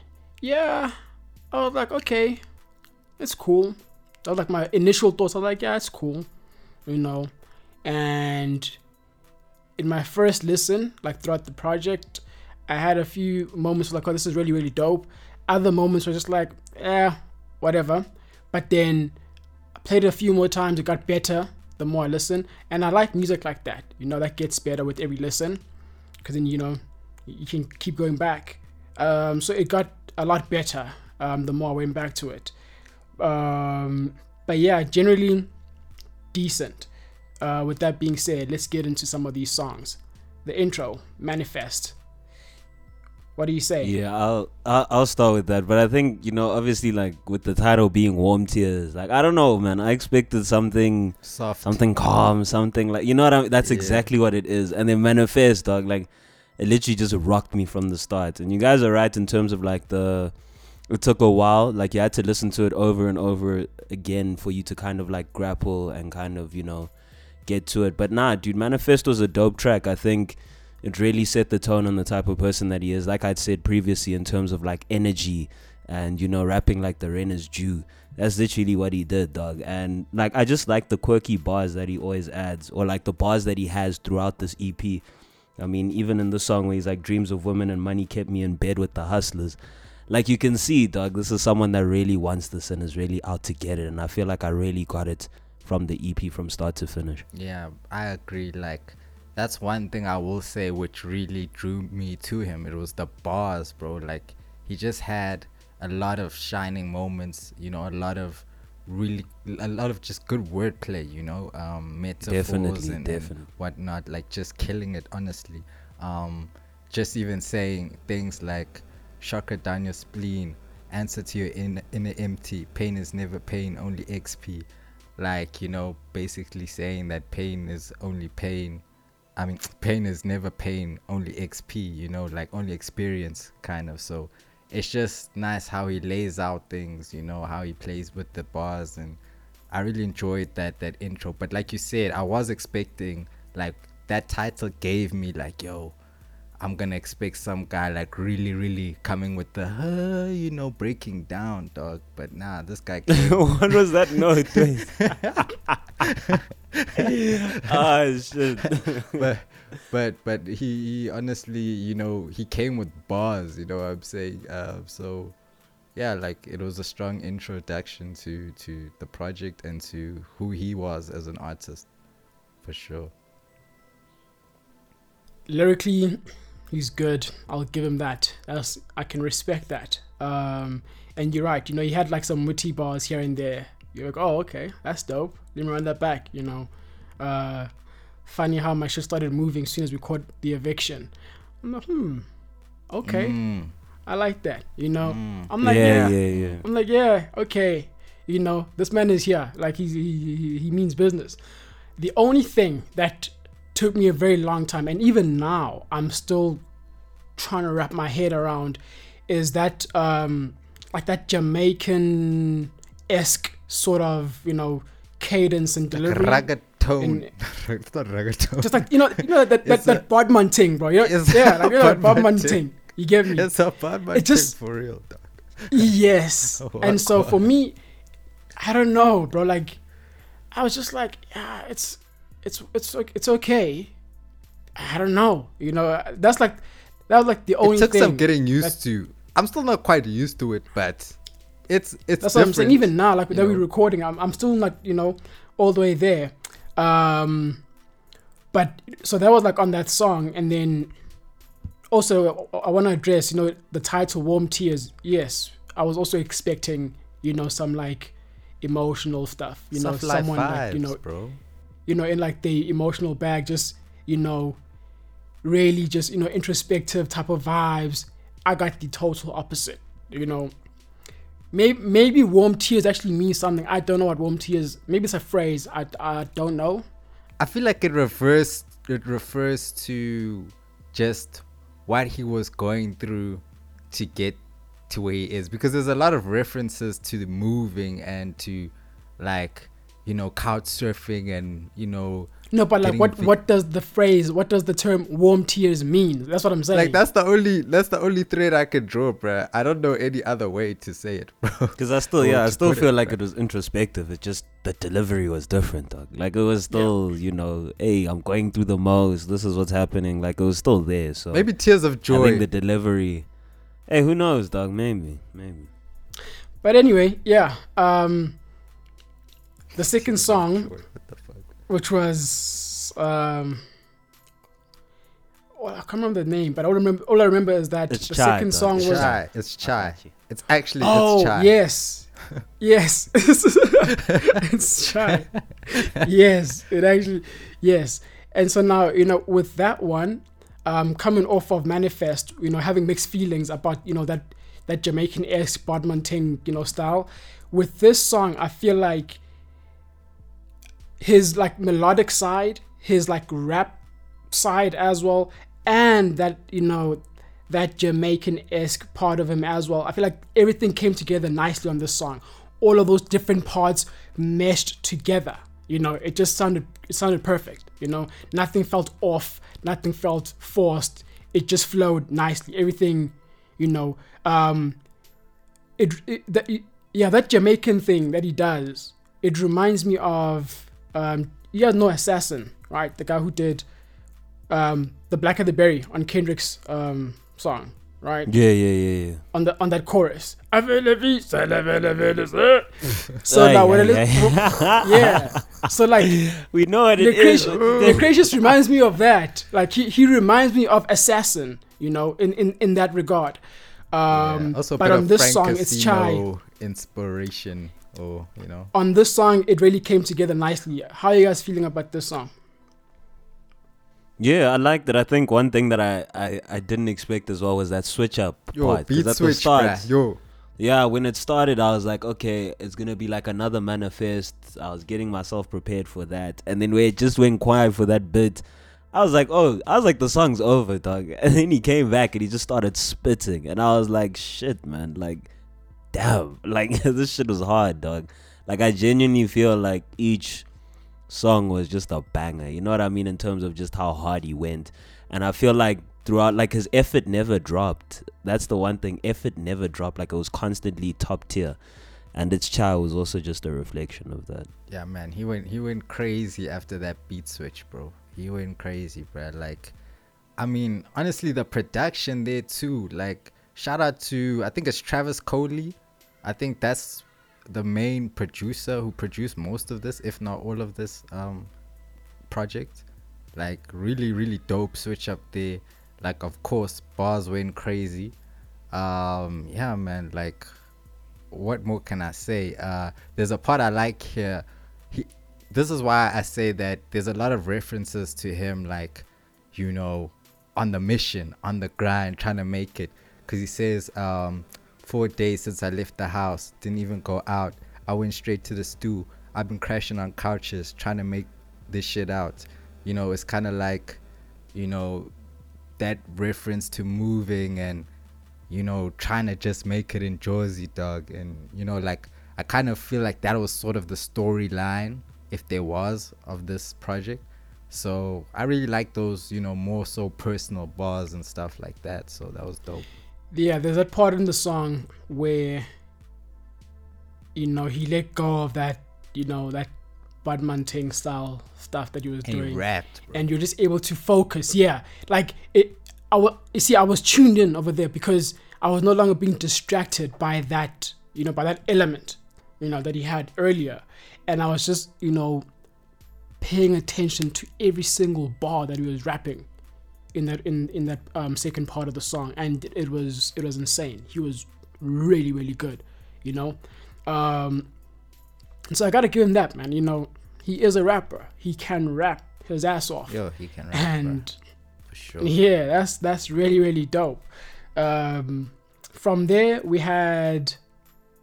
yeah, I was like, okay, it's cool. That was like my initial thoughts. I was like, yeah, it's cool, you know, and in my first listen, like throughout the project, I had a few moments like, oh, this is really, really dope. Other moments were just like, eh, whatever. But then I played it a few more times, it got better the more I listen. And I like music like that. You know, that gets better with every listen. Because then, you know, you can keep going back. Um, so it got a lot better um, the more I went back to it. Um, but yeah, generally decent. Uh, with that being said, let's get into some of these songs. The intro, Manifest. What do you say? Yeah, I'll, I'll I'll start with that. But I think you know, obviously, like with the title being "Warm Tears," like I don't know, man. I expected something, Soft. something calm, something like you know what I mean. That's Yeah. exactly what it is. And then manifest, dog. Like it literally just rocked me from the start. And you guys are right in terms of like the. It took a while. Like you had to listen to it over and over again for you to kind of like grapple and kind of you know get to it. But nah, dude, Manifest was a dope track. I think it really set the tone on the type of person that he is. Like I'd said previously, in terms of like energy and you know rapping like the rain is due. That's literally what he did, dog. And like I just like the quirky bars that he always adds, or like the bars that he has throughout this EP. I mean, even in the song where he's like, "Dreams of women and money kept me in bed with the hustlers." Like you can see, dog. This is someone that really wants this and is really out to get it. And I feel like I really got it from the EP from start to finish. Yeah, I agree. Like, that's one thing I will say which really drew me to him. It was the bars, bro. Like, he just had a lot of shining moments. You know, a lot of really, a lot of just good wordplay. You know, um, metaphors Definitely, and, and whatnot. Like, just killing it. Honestly, um, just even saying things like "Shaka down your spleen." Answer to your in inner empty. Pain is never pain, only XP like you know basically saying that pain is only pain i mean pain is never pain only xp you know like only experience kind of so it's just nice how he lays out things you know how he plays with the bars and i really enjoyed that that intro but like you said i was expecting like that title gave me like yo i'm gonna expect some guy like really really coming with the uh, you know breaking down dog but nah this guy what was that note? ah shit. but but but he, he honestly you know he came with bars you know what i'm saying? Uh, so yeah like it was a strong introduction to to the project and to who he was as an artist for sure. Lyrically he's good. I'll give him that. That's i can respect that. Um and you're right you know he had like some witty bars here and there. You're like oh okay that's dope. Let me run that back you know? Uh funny how my shit started moving as soon as we caught the eviction. I'm like hmm okay. Mm, i like that you know? Mm. i'm like yeah, yeah, yeah, yeah. i'm like yeah okay. You know this man is here. Like he's, he, he he means business. The only thing that took me a very long time and even now i'm still trying to wrap my head around is that um like that jamaican esque sort of you know cadence and like delivery reggaeton in- it's not reggaeton just like you know you know that that, It's that bodman thing bro you know, It's yeah like you know that bodman Bodman thing. you get me it's a bad man It just- thing for real dog. Yes. Oh, and so for me, I don't know, bro. Like, I was just like, yeah, it's, it's, it's, it's okay. I don't know. You know, that's like, that was like the only thing it took some getting used to i'm still not quite used to it but it's it's that's what I'm saying. Even now, like that we're recording, I'm, I'm still not, you know, all the way there. Um, but so that was like on that song, and then also I want to address, you know, the title "Warm Tears." Yes, I was also expecting, you know, some like emotional stuff. You know, Soft someone like you know, bro you know, in like the emotional bag, just you know, really just you know introspective type of vibes. I got the total opposite. You know, maybe maybe warm tears actually means something. I don't know what warm tears. Maybe it's a phrase. I I don't know. I feel like it refers it refers to just what he was going through to get to where he is because there's a lot of references to the moving and to like you know couch surfing and you know No, but like what the- what does the phrase? What does the term warm tears mean? That's what I'm saying. like that's the only that's the only thread I could draw, bro. I don't know any other way to say it, bro. Because I still, yeah, I still put it, feel like right. it was introspective. It just the delivery was different, dog. Like it was still, you know, hey, I'm going through the most. This is what's happening. Like it was still there. So Maybe tears of joy. I joy. think the delivery. Hey, who knows, dog? Maybe, maybe. But anyway, yeah. Um, the second song, What the fuck? Which was um, well, I can't remember the name, but all I remember all I remember is that It's the Chai, second dog. song It's was Chai. It's chai. It's actually oh it's chai. yes, yes, it's chai. yes, it actually yes. And so now you know with that one, um, coming off of Manifest, you know, having mixed feelings about you know that that Jamaican esque Bodman Ting you know style. With this song, I feel like his like melodic side, his like rap side as well, and that you know that Jamaican esque part of him as well. I feel like everything came together nicely on this song. All of those different parts meshed together. You know, it just sounded it sounded perfect. You know, nothing felt off, nothing felt forced. It just flowed nicely. Everything, you know, um, it, it that yeah that Jamaican thing that he does. It reminds me of um, you guys know Assassin, right? The guy who did um, the Blacker the Berry on Kendrick's um, song, right? Yeah, yeah, yeah, yeah. On the on that chorus. So now when I listen, yeah. So like we know what it is. Lucretius, Lucretius reminds me of that. Like he, he reminds me of Assassin, you know, in, in, in that regard. Um, Yeah, Also, a but on of this Frank song, it's Chai. Inspiration, or you know. On this song, it really came together nicely. How are you guys feeling about this song? Yeah, I like that. I think one thing that I, I, I didn't expect as well was that switch up Yo, part. 'cause beat at the switch, start, bruh. Yo, Yeah, when it started, I was like, okay, it's gonna be like another manifest. I was getting myself prepared for that, and then when it just went quiet for that bit, I was like, oh, I was like, the song's over, dog. And then he came back and he just started spitting, and I was like, shit, man, like, damn, like this shit was hard, dog. Like I genuinely feel like each song was just a banger. You know what I mean in terms of just how hard he went, and I feel like throughout like his effort never dropped that's the one thing effort never dropped like it was constantly top tier and its child was also just a reflection of that yeah, man, he went he went crazy after that beat switch, bro. He went crazy, bro. Like, I mean, honestly, the production there too. Like, shout out to I think it's Travis Coley. I think that's the main producer who produced most of this, if not all of this um project. Like, really, really dope switch up there. Like, of course, bars went crazy. Um, yeah, man. Like, what more can I say? Uh, there's a part I like here. He, this is why I say that there's a lot of references to him, like, you know, on the mission, on the grind, trying to make it. Cause he says, um, four days since I left the house, didn't even go out. I went straight to the stew. I've been crashing on couches, trying to make this shit out. You know, it's kind of like, you know, that reference to moving and you know, trying to just make it in Jozi, dog. And, you know, like, I kind of feel like that was sort of the storyline, if there was, of this project. So I really like those, you know, more so personal bars and stuff like that. So that was dope. Yeah, there's that part in the song where, you know, he let go of that, you know, that Budman Ting style stuff that he was And he doing. rapped, bro. and you're just able to focus. Yeah, like it. I wa- you see, I was tuned in over there because I was no longer being distracted by that, you know, by that element, you know, that he had earlier, and I was just, you know, paying attention to every single bar that he was rapping in that in in that um, second part of the song, and it was it was insane. He was really really good, you know. Um, so I gotta give him that, man. You know, he is a rapper. He can rap his ass off Yo, he can rap, and for sure. yeah, that's that's really really dope. Um, from there we had